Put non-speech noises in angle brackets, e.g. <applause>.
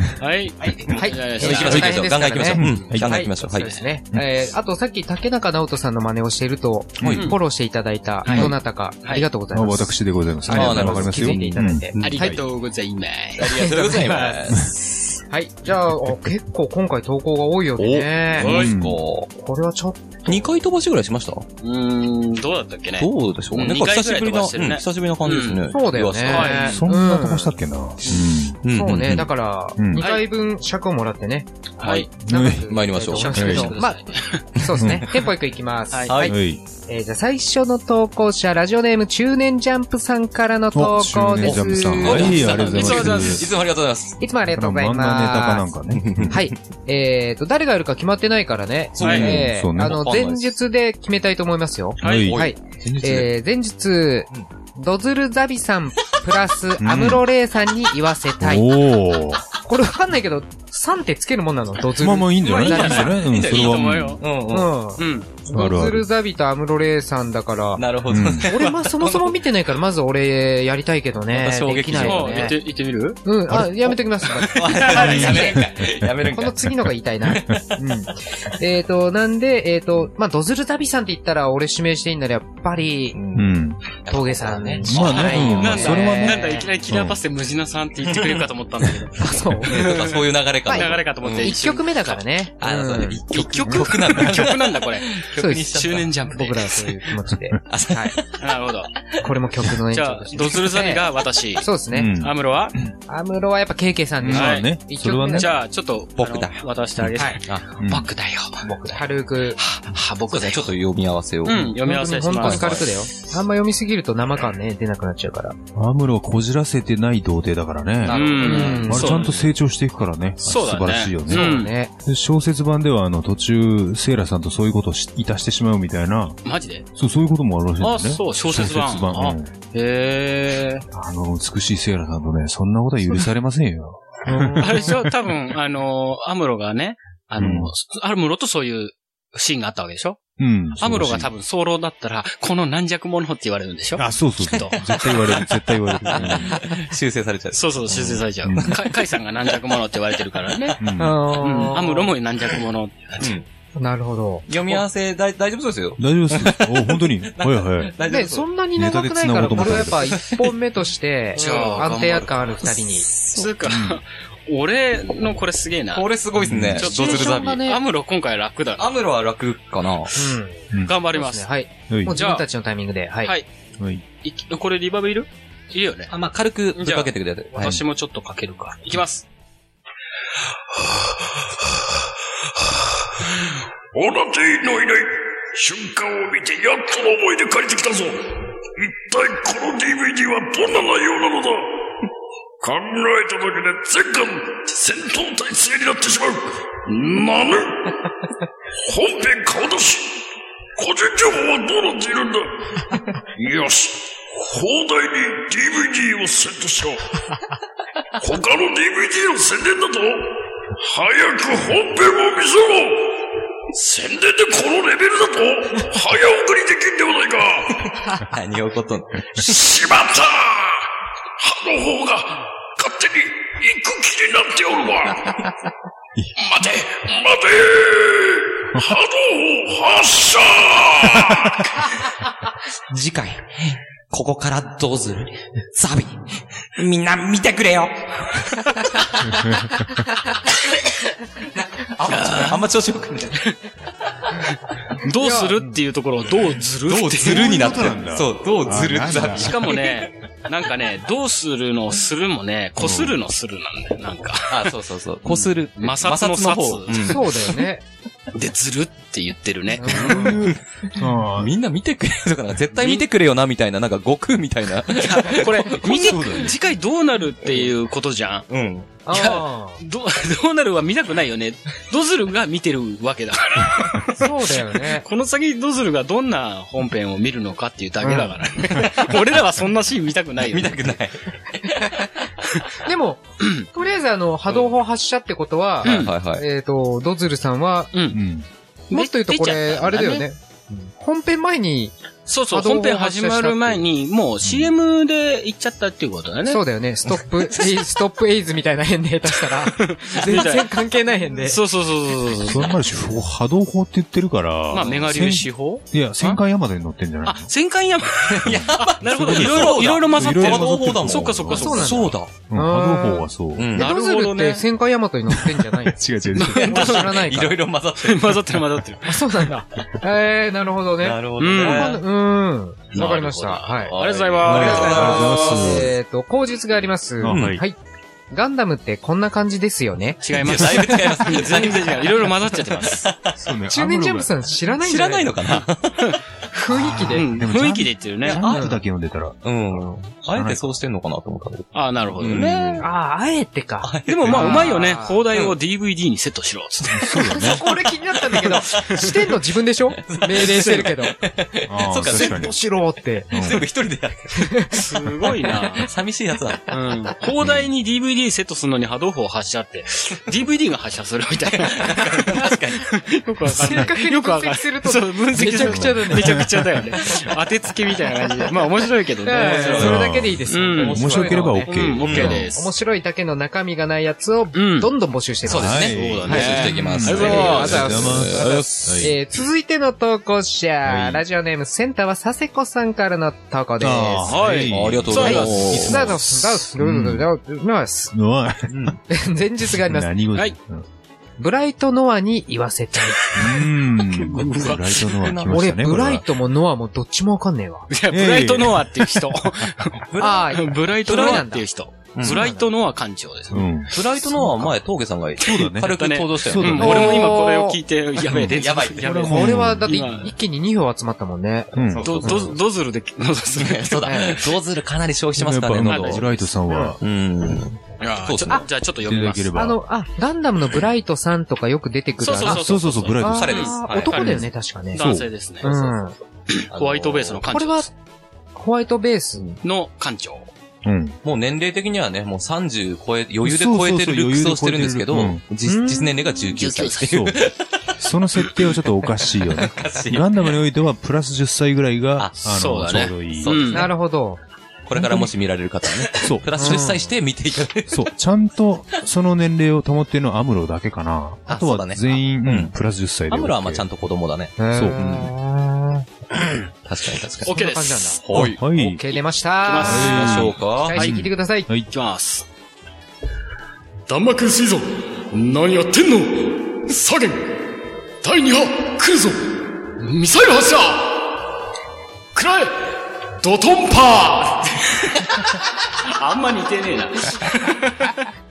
はい。はい。はいじゃあ行きましょう、行きましょう。ガンガン行きましょう。うん。ガンガン行きましょう。はそういで。すね。えー、あとさっき竹中直人さんの真似をしていると、フはいォローしていただいた、いどなたか、はいありがとうございあます。私でございます。あはいなるほどわかりますよ。気づいていただいてうんありがとうございます。ありがとうございます。はい。じゃあ、お結構今回投稿が多いようでおね。はいうんこれはちょっと、二回飛ばしぐらいしましたうーん、どうだったっけね。どうでしょううんね。二回久しぶりな、ぐらい飛ばうしてるねん久しぶりな感じですね。そうだよはねい。そんなとこしたっけな。うん。ううんん。そうね。だかから、うん2回分尺をもらってね。はい。長は <laughs> く参りましょうやっていきたいと思いままあす、まあ、そうです <laughs> ね。テンポよくいきます。ははいい。はい。い。えーじゃあ最初の投稿者、ラジオネーム中年ジャンプさんからの投お、稿中です。年ジャムさん。はいい、つあもりがとうございまいす。つもありがとうございます。いつもありがとうござい漫画ネタかなんます。かね。はい。えーと、誰がやるか決まってないからね。そうねえーそうねあの、わかんない前です日で決めたいと思いますよ。はいはい。えー、前日、ドズルザビさん、プラ <laughs> ス、アムロレイさんに言わせたい。おー。これわかんないけど、3ってつけるもんなのドズル。まあまあいいんじゃないいいまあいんいんじゃじゃないうん、そいいれとは。思うよ。うんう。うんうん。あるドあズルる。ザビとアムロレイさんだからん。、なるほどね。俺まあそもそも見てないから、まず俺やりたいけどねま。た衝で撃き場ないもよう、行っねて、。行ってみるうん、あ、やめてきます。やめるんかい。やめるんこかのい。次のが言いたいな。うん。えっと、なんで、えっ、と、まあ、ドズル旅さんって言ったら俺指名していいんだら、やっぱりう、うんん。峠さんね。まあね、うんなまんあだ、それはねなんだ、いきなりキラーパスでムジナさんって言ってくれるかと思ったんだけど。あ、そう。なんかそういう流れか流れかと思って。一曲目だからね。ね。あの、そううねん一一曲曲曲なん <laughs> だ。曲なんだ、これ。そう曲でにすし周年ジャンプで僕らはそういう気持ちで。はい。なるほど。これも曲の延じゃ長あとし、て。ドズルザミが私。そうですね。うんアムロはアムロはやっぱ KK さんでしょ。まあね。一それ曲は目ねだじ。ゃあ、ちょっと、僕だあの渡してあげて。はいうん僕だよ。僕軽く。は、僕だよちょ。っと読み合わせを。うん、読み合わせします。本当に軽くだよ。あんま読みすぎると生感ね、出なくなっちゃうから。アムロはこじらせてない童貞だからね。うあん。うれちゃんと成長していくからね。そうだね素晴らしいよね。うんね。で小説版では、あの、途中、セイラさんとそういうことをしいたしてしまうみたいな、マジでそう、そういうこともあるらしいんだあ、よね。そう、小説版。小説版。うんへえ。あの、美しいセイラさんとね、そんなことは許されませんよ。あれでしょ多分、あの、アムロがね、あの、うんアムロとそういうシーンがあったわけでしょうん。アムロが多分。分、早漏だったら、この軟弱者って言われるんでしょあ、そうそう <laughs> そう。絶対言われる、絶対言われる。修正されちゃう。そうそう、修正されちゃう。うんカイカイさんが軟弱者って言われて <laughs> るからね。うん。うんうん、アアムロ。も軟弱者。なるほど。読み合わせ、だい大丈夫そうですよ。大丈夫っす。 <laughs> お、本当に。はいはい。大丈で、夫そ。そうんなに長くないから、ネタで繋ごうと思こっれたはやけっぱど一本目としてじゃ、あ安定感ある二人に。つうか、俺のこれすげえな。これすごいですね。ちょっドズルザビシとチュエーションがー。ねアムロ今回楽だな。アムロは楽かなうん。頑張りま。そうですねはい。はいもう自分たちのタイミングで。は。はいい。はい。いきこれリバーブいるいるよね。あ、まあ、軽くぶっかけてくれて。私もちょっとかけるか。いきます。あなたのいない瞬間を見てやっとの思いで帰ってきたぞ。一体この DVD はどんな内容なのだ考えただけで全巻戦闘態勢になってしまう。なぬ本編顔出し個人情報はどうなっているんだよし放題に DVD をセットしよう。他の DVD の宣伝だと早く本編を見せろ宣伝でこのレベルだと、早送りできんではないか。何をことん。しまった歯の方が、勝手に行く気になっておるわ。待 <laughs> て、待て波動発射次回、ここからどうするザビ。みんな見てくれよあんま調子よくない。どうするっていうところをどうずるっていうどうずるになってそういうことなんだる。そう、どうずるあなんザだビ。しかもね、なんかね、どうするのするもね、こするのするなんだよ。なんか、あ、そうそうそう。こする。摩擦の摩札方うんそうだよね。でずるって言ってるね。あみんな見てくれとかなんか、絶対見てくれよな、みたいな、なんか悟空みたいな。 <laughs> これ、見てそうだよ、ね次回どうなるっていうことじゃん。うん。あどう、 <laughs> どうなるは見たくないよね。ドズルが見てるわけだから。あ。そうだよね。 <laughs> この先ドズルがどんな本編を見るのかっていうだけだから <laughs> ね。俺らはそんなシーン見たくないよね。見たくない。でも、とりあえずあの、波動砲発射ってことは、うんはいはい。えっと、ドズルさんは、うん。もっと言うとこ出ちゃっれ、たんだねあれだよね。本編前に、そうそう、波動本を編始まる前に、もう CM で行っちゃったっていうことだね。そうだよね、ス <laughs> トップ、エイストップエイズみたいな変で下手したら、全然関係ない <laughs> 変で。そうそうそう <laughs> そうそそう。れまでし、波動砲って言ってるから。まあ、メガ粒子砲せん。いや、戦艦ヤマトに乗ってんじゃないあ、戦艦 <laughs> 山。あなるほど。そういいうことろいろ、いろいろ混ざってる。いろいろ混ざってるそっかそっかそっか。そうだ。のうん波動砲はそう。う違んえ。ドズなるほルどってね戦艦ヤマトに乗ってんじゃない <laughs> のう違う違う。俺知らないいかろら。いろ混ざってる。混ざってる混ざってる。そうなんだ。えー、なるほどね。なるほどうんわかんね。うん。わかりました。なるほどはい。ありがとうございます。ありがとうございますえっと、口述があります。あは。はいいガンダムってこんな感じですよね。違います。だいぶ違います。全然違う。いろいろ混ざっちゃってます。そう <laughs> ね中年ジャンプん。さん知らないん知じゃらないのかかな雰囲気うで。ん。でもちゃん雰囲気で言ってるジね。ャンプだけ読んでたら。うん。あえてそうしてんのかなと思ったけど。ああ、なるほどうんね。ああ、あえてか。でもまあ、うんうまいよね。放題を DVD にセットしろ。つっ <laughs> てそこ俺気になったん <laughs> だけど、してんの自分でしょ命令してるけど。ああ、そうか確かどにう。しろって。全部一人でやってすごいな。る。 <laughs> 寂しいやつだ。うん。放題に DVD セットするのに波動砲を発射って、DVD が発射するみたいな。確かかに。よくわかんない。よくわかんない。そう、分析するめちゃくちゃだねめちゃくちゃだよね。当てつけみたいな感じで。まあ面白いけどね。面白いそれだけでいいですよ。うん面白ければ OK うん、OK です。面白いだけの中身がないやつをんどんどん募集してます。すねそうだね。はいしていきます。ありがとうございますありがとうございます。はいえー続いての投稿者、はいラジオネームセンターは佐世子さんからの投稿です。あーはいありがとうございまそうす。なの、す、なの、す、なの、す、うわ <laughs> 前日があります。何事はいうんブライトノアに言わせたい。うーん。ブライトノア来まし俺、たね。ブライこトもノアもどっちもわかんねえわ。いや、ブライトノアっていう人。あーブライトノアっていう人。んブライトノア館長です。れは。うん。フライトのは前、峠さんがそうだね軽く登場したそようだうんねおー俺も今これを聞いて、やべえ、連やばいやべえ。これは、だって今一気に2票集まったもんね。うん。ど、ど、ドズルで、ドズルで。そうだ。ドズルかなり消費してますからね、やっぱ喉ブ。ライトさんは、うん。あそーうちそょうじゃあちょっと読いたみだまけすれ。ば。あの、あ、ガンダムのブライトさんとかよく出てくるあのそうあそうそうそう、ブライトあーさん。彼ですはい男だよね、確かね。男性ですね。うん。ホワイトベースのこ館れ長はです。、ホワイトベース。の館長。うん。もう年齢的にはね、もう30超え、余裕で超えてるルックスをしてるんですけどそうそうそう、実実年齢が19歳ってい。そうう。その設定はちょっとおかしいよね。ガンダムにおいては、プラス10歳ぐらいあが、あそうの、だちょねうどいい。そうですねなるほど。これからもし見られる方はね、そうプ。ラス10歳して見ていただいて。そう。ちゃんと、その年齢を保っているのはアムロだけかな。ああとそうだはね全員、あううんんプラス10歳でア OK。ムロはまあちゃんと子供だね。そう確かに確かに。はそんな OK で感じなんだす。と。はい。はオいッ。ケー出まし行たきます。行きましょうか。期待して聞いてください。はいいきます。 <laughs> 弾幕薄いぞ何やってんの左舷第2波来るぞミサイル発射くらえドトンパーあんま似てねえな。